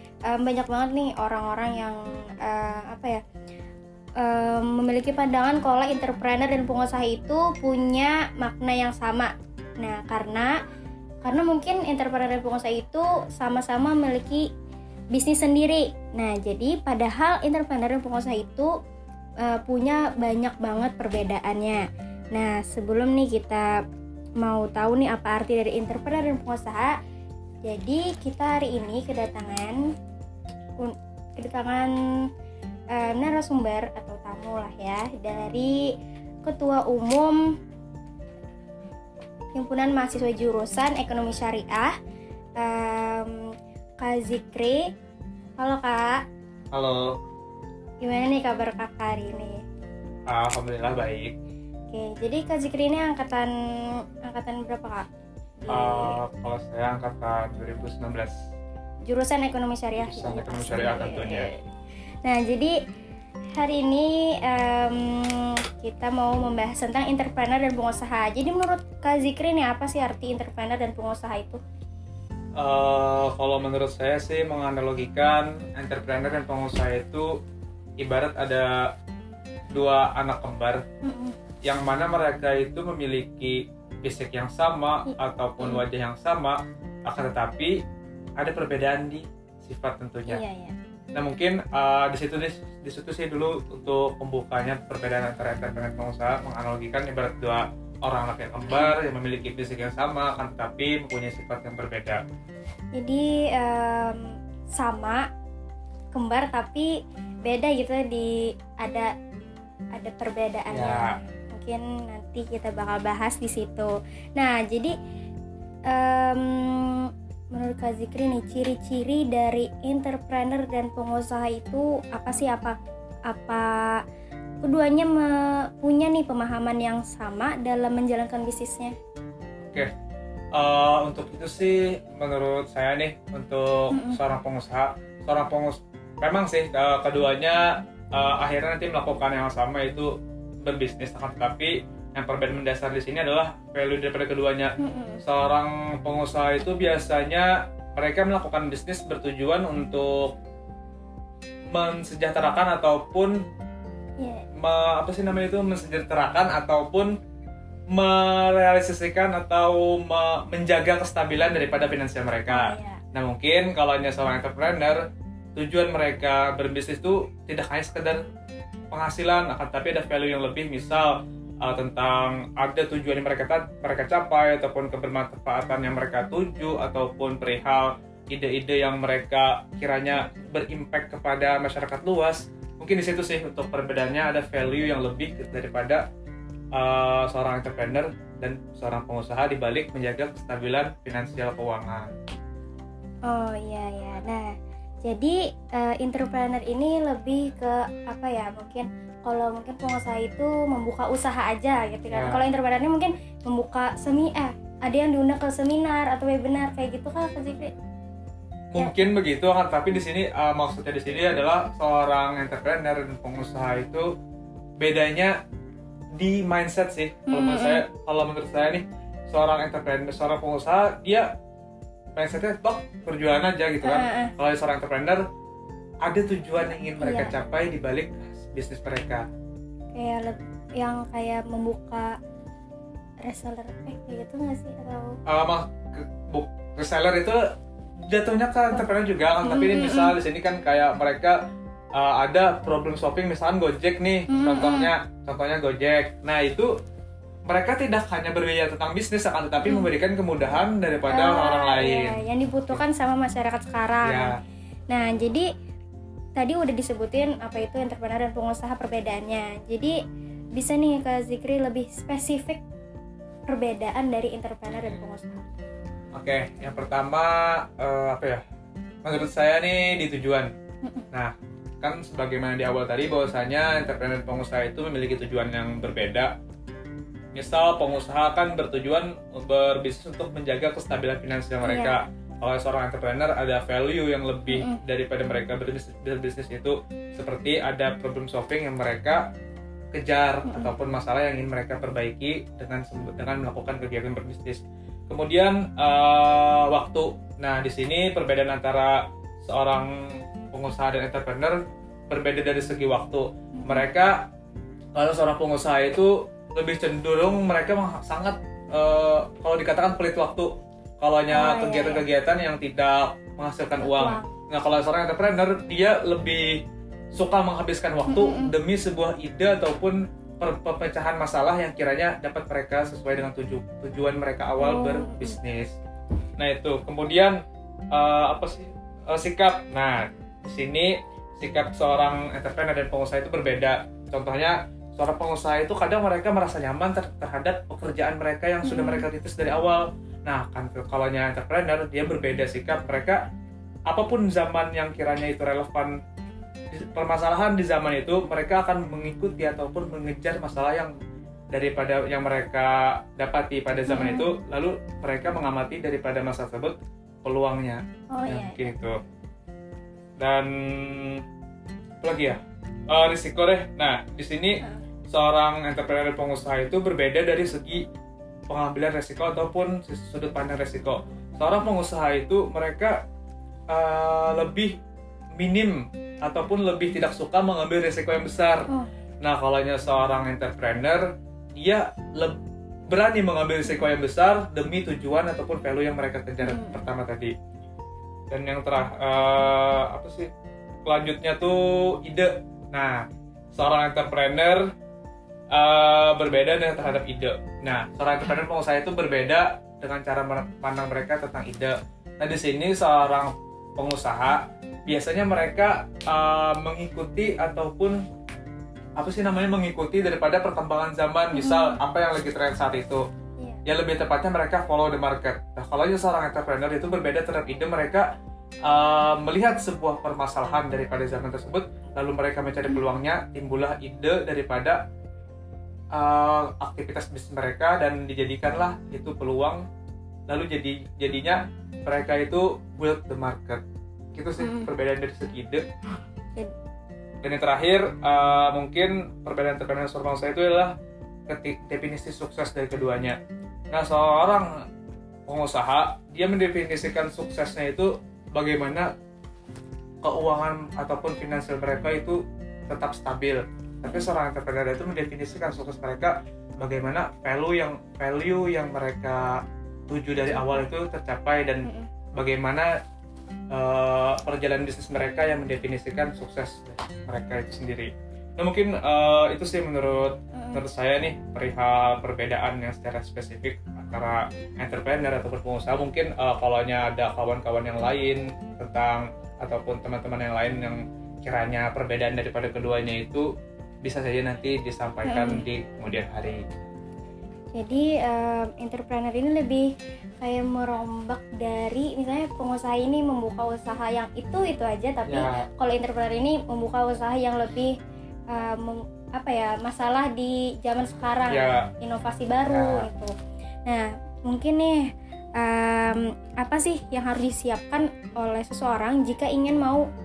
um, banyak banget nih orang-orang yang uh, Apa ya um, Memiliki pandangan kalau entrepreneur dan pengusaha itu punya makna yang sama. Nah, karena karena mungkin entrepreneur dan pengusaha itu sama-sama memiliki bisnis sendiri. Nah, jadi padahal entrepreneur dan pengusaha itu uh, punya banyak banget perbedaannya. Nah, sebelum nih kita mau tahu nih apa arti dari entrepreneur dan pengusaha, jadi kita hari ini kedatangan kedatangan uh, narasumber atau tamu lah ya dari Ketua Umum Himpunan Mahasiswa Jurusan Ekonomi Syariah um, Kak Zikri. Halo Kak. Halo. Gimana nih kabar Kak hari ini? Alhamdulillah baik. Oke, jadi Kak Zikri ini angkatan angkatan berapa Kak? Uh, kalau saya angkatan 2019. Jurusan Ekonomi Syariah. Jurusan Ekonomi Syariah tentunya. Nah, jadi hari ini um, kita mau membahas tentang entrepreneur dan pengusaha. Jadi menurut Kak Zikri nih apa sih arti entrepreneur dan pengusaha itu? Uh, kalau menurut saya sih menganalogikan entrepreneur dan pengusaha itu ibarat ada dua anak kembar mm-hmm. yang mana mereka itu memiliki fisik yang sama mm-hmm. ataupun wajah yang sama akan tetapi ada perbedaan di sifat tentunya. Iya, iya. Nah mungkin uh, di situ di, di situ sih dulu untuk pembukanya perbedaan antara entrepreneur dan pengusaha menganalogikan ibarat dua orang laki kembar yang memiliki fisik yang sama kan tapi mempunyai sifat yang berbeda. Jadi um, sama kembar tapi beda gitu di ada ada perbedaannya. Ya. mungkin nanti kita bakal bahas di situ. Nah jadi um, menurut Kak Zikri nih ciri-ciri dari entrepreneur dan pengusaha itu apa sih? Apa apa keduanya punya nih pemahaman yang sama dalam menjalankan bisnisnya. Oke, uh, untuk itu sih menurut saya nih untuk mm -hmm. seorang pengusaha, seorang pengusaha memang sih uh, keduanya uh, akhirnya nanti melakukan yang sama itu berbisnis, akan tetapi yang perbedaan mendasar di sini adalah value daripada keduanya. Mm -hmm. Seorang pengusaha itu biasanya mereka melakukan bisnis bertujuan untuk mensejahterakan ataupun yeah. me, apa sih namanya itu mensejahterakan ataupun merealisasikan atau me, menjaga kestabilan daripada finansial mereka. Yeah. Nah mungkin kalau hanya seorang entrepreneur tujuan mereka berbisnis itu tidak hanya sekedar penghasilan, akan tapi ada value yang lebih, misal uh, tentang ada tujuan yang mereka mereka capai ataupun kebermanfaatan yang mereka tuju ataupun perihal ide-ide yang mereka kiranya berimpact kepada masyarakat luas mungkin di situ sih untuk perbedaannya ada value yang lebih daripada uh, seorang entrepreneur dan seorang pengusaha di balik menjaga kestabilan finansial keuangan. Oh iya ya. Nah, jadi uh, entrepreneur ini lebih ke apa ya? Mungkin kalau mungkin pengusaha itu membuka usaha aja gitu kan. Ya. Kalau entrepreneur ini mungkin membuka semi eh ada yang diundang ke seminar atau webinar kayak gitu kan Kak Zikri? Mungkin yeah. begitu kan tapi di sini uh, maksudnya di sini adalah seorang entrepreneur dan pengusaha itu bedanya di mindset sih kalau menurut saya kalau menurut saya nih seorang entrepreneur seorang pengusaha dia mindsetnya toh perjuangan aja gitu kan uh, uh. kalau seorang entrepreneur ada tujuan yang ingin mereka yeah. capai di balik bisnis mereka kayak yang kayak membuka reseller eh kayak gitu nggak sih atau uh, reseller itu jatuhnya ke entrepreneur juga kan tapi ini misal di sini kan kayak mereka uh, ada problem shopping misalkan Gojek nih contohnya contohnya Gojek. Nah itu mereka tidak hanya berbicara tentang bisnis akan tetapi mm. memberikan kemudahan daripada ah, orang-orang ah, lain. ya, yang dibutuhkan sama masyarakat sekarang. Ya. nah jadi tadi udah disebutin apa itu entrepreneur dan pengusaha perbedaannya. Jadi bisa nih ke Zikri lebih spesifik perbedaan dari entrepreneur dan pengusaha Oke, yang pertama uh, apa ya? Menurut saya nih di tujuan. Nah, kan sebagaimana di awal tadi bahwasanya entrepreneur pengusaha itu memiliki tujuan yang berbeda. Misal pengusaha kan bertujuan berbisnis untuk menjaga kestabilan finansial mereka. Yeah. kalau seorang entrepreneur ada value yang lebih mm -hmm. daripada mereka berbisnis, berbisnis itu seperti ada problem solving yang mereka kejar mm -hmm. ataupun masalah yang ingin mereka perbaiki dengan dengan melakukan kegiatan berbisnis. Kemudian uh, waktu. Nah, di sini perbedaan antara seorang pengusaha dan entrepreneur berbeda dari segi waktu. Mereka kalau seorang pengusaha itu lebih cenderung mereka sangat uh, kalau dikatakan pelit waktu. Kalau hanya oh, kegiatan-kegiatan iya, iya. yang tidak menghasilkan uang. Nah, kalau seorang entrepreneur dia lebih suka menghabiskan waktu mm -hmm. demi sebuah ide ataupun pemecahan masalah yang kiranya dapat mereka sesuai dengan tuju tujuan mereka awal oh. berbisnis. Nah itu kemudian uh, apa sih uh, sikap. Nah di sini sikap seorang entrepreneur dan pengusaha itu berbeda. Contohnya seorang pengusaha itu kadang mereka merasa nyaman ter terhadap pekerjaan mereka yang sudah hmm. mereka titis dari awal. Nah kan kalau entrepreneur dia berbeda sikap. Mereka apa pun zaman yang kiranya itu relevan permasalahan di zaman itu mereka akan mengikuti ataupun mengejar masalah yang daripada yang mereka dapati pada zaman hmm. itu lalu mereka mengamati daripada masa tersebut peluangnya. Oh, ya, iya, gitu. Dan apa lagi ya? Uh, risiko deh. Nah di sini hmm. seorang entrepreneur pengusaha itu berbeda dari segi pengambilan resiko ataupun sudut pandang resiko. Seorang pengusaha itu mereka uh, lebih minim ataupun lebih tidak suka mengambil risiko yang besar. Oh. Nah, kalau seorang entrepreneur, dia berani mengambil risiko yang besar demi tujuan ataupun value yang mereka kejar hmm. pertama tadi. Dan yang terakhir uh, apa sih? Selanjutnya tuh ide. Nah, seorang entrepreneur uh, berbeda dengan terhadap ide. Nah, seorang entrepreneur pengusaha itu berbeda dengan cara pandang mereka tentang ide. Nah, di sini seorang pengusaha biasanya mereka uh, mengikuti ataupun apa sih namanya mengikuti daripada perkembangan zaman. Misal hmm. apa yang lagi tren saat itu. Yeah. ya lebih tepatnya mereka follow the market. Nah kalau seorang entrepreneur itu berbeda terhadap ide mereka uh, melihat sebuah permasalahan daripada zaman tersebut lalu mereka mencari peluangnya timbullah ide daripada uh, aktivitas bisnis mereka dan dijadikanlah itu peluang. Lalu jadi jadinya mereka itu build the market itu sih hmm. perbedaan dari segi ide. Dan yang terakhir uh, mungkin perbedaan tekanan formal saya itu adalah definisi sukses dari keduanya. Nah seorang pengusaha dia mendefinisikan suksesnya itu bagaimana keuangan ataupun finansial mereka itu tetap stabil. Tapi seorang entrepreneur itu mendefinisikan sukses mereka bagaimana value yang value yang mereka tuju dari awal itu tercapai dan bagaimana uh, perjalanan bisnis mereka yang mendefinisikan sukses mereka itu sendiri. Nah mungkin uh, itu sih menurut menurut saya nih perihal perbedaan yang secara spesifik antara entrepreneur atau pengusaha. Mungkin uh, kalau ada kawan-kawan yang lain tentang ataupun teman-teman yang lain yang kiranya perbedaan daripada keduanya itu bisa saja nanti disampaikan hmm. di kemudian hari jadi um, entrepreneur ini lebih kayak merombak dari misalnya pengusaha ini membuka usaha yang itu itu aja tapi ya. kalau entrepreneur ini membuka usaha yang lebih um, apa ya masalah di zaman sekarang ya. inovasi baru ya. gitu nah mungkin nih um, apa sih yang harus disiapkan oleh seseorang jika ingin mau